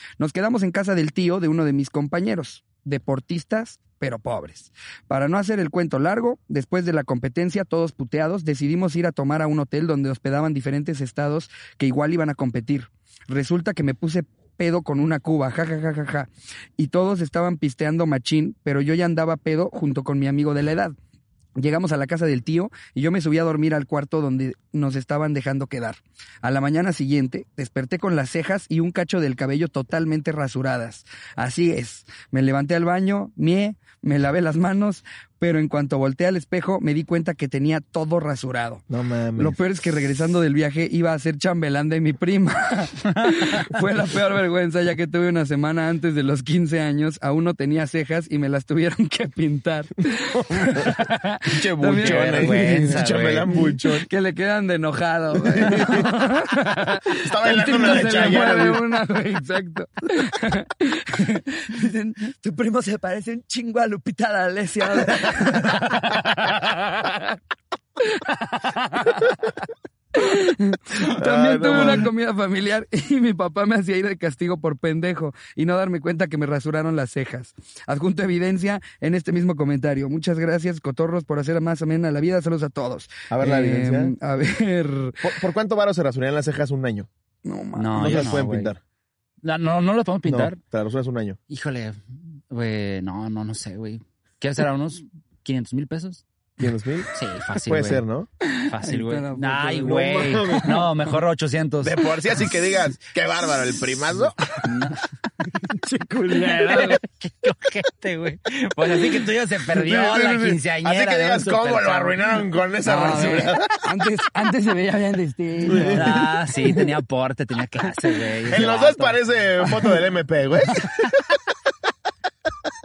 Nos quedamos en casa del tío de uno de mis compañeros, deportistas pero pobres. Para no hacer el cuento largo, después de la competencia, todos puteados, decidimos ir a tomar a un hotel donde hospedaban diferentes estados que igual iban a competir. Resulta que me puse pedo con una cuba, ja, ja, ja, ja, ja y todos estaban pisteando machín, pero yo ya andaba pedo junto con mi amigo de la edad. Llegamos a la casa del tío y yo me subí a dormir al cuarto donde nos estaban dejando quedar. A la mañana siguiente desperté con las cejas y un cacho del cabello totalmente rasuradas. Así es, me levanté al baño, mié, me lavé las manos, pero en cuanto volteé al espejo me di cuenta que tenía todo rasurado. No mames. Lo peor es que regresando del viaje iba a ser chambelán de mi prima. Fue la peor vergüenza ya que tuve una semana antes de los 15 años, aún no tenía cejas y me las tuvieron que pintar. Pinche También- buchón eh, ahí. vergüenza, Pinche güey. melán buchón. Que le quedan de enojado. güey. Está bailando una se le mueve de Chayanne, güey. una, güey, exacto. Dicen, tu primo se parece un chingo a Lupita D'Alessio. También Ah, no tuve una mames. comida familiar y mi papá me hacía ir de castigo por pendejo y no darme cuenta que me rasuraron las cejas. Adjunto evidencia en este mismo comentario. Muchas gracias, cotorros, por hacer más amena la vida. Saludos a todos. A ver la Em, evidencia. A ver. ¿Por, por cuánto varo se rasurían las cejas un año? No, mames. No, No, se yo las no, pueden güey. pintar. No, no, no lo podemos pintar. No, te las rasuras un año. Híjole, güey, no, no, no sé, güey. ¿Qué será? ¿Unos 500 mil pesos? ¿Tienes mil? Ah, Sí, fácil, Puede güey. ser, ¿no? Fácil, Ahí güey. está la foto, Ay, no güey. mames. No, mejor 800. De por sí, así que digas, qué bárbaro, el primazo. Pues Qué cojete, güey. Pues así que tú ya se perdió Sí, sí, la sí, sí. quinceañera. Así que de un digas, ¿cómo lo superchavo. arruinaron con esa No, a ver, rasura? antes, antes se veía bien distinto. Ah, sí, tenía aporte, tenía clase, güey. Ese En los dos vato. parece foto del MP, güey.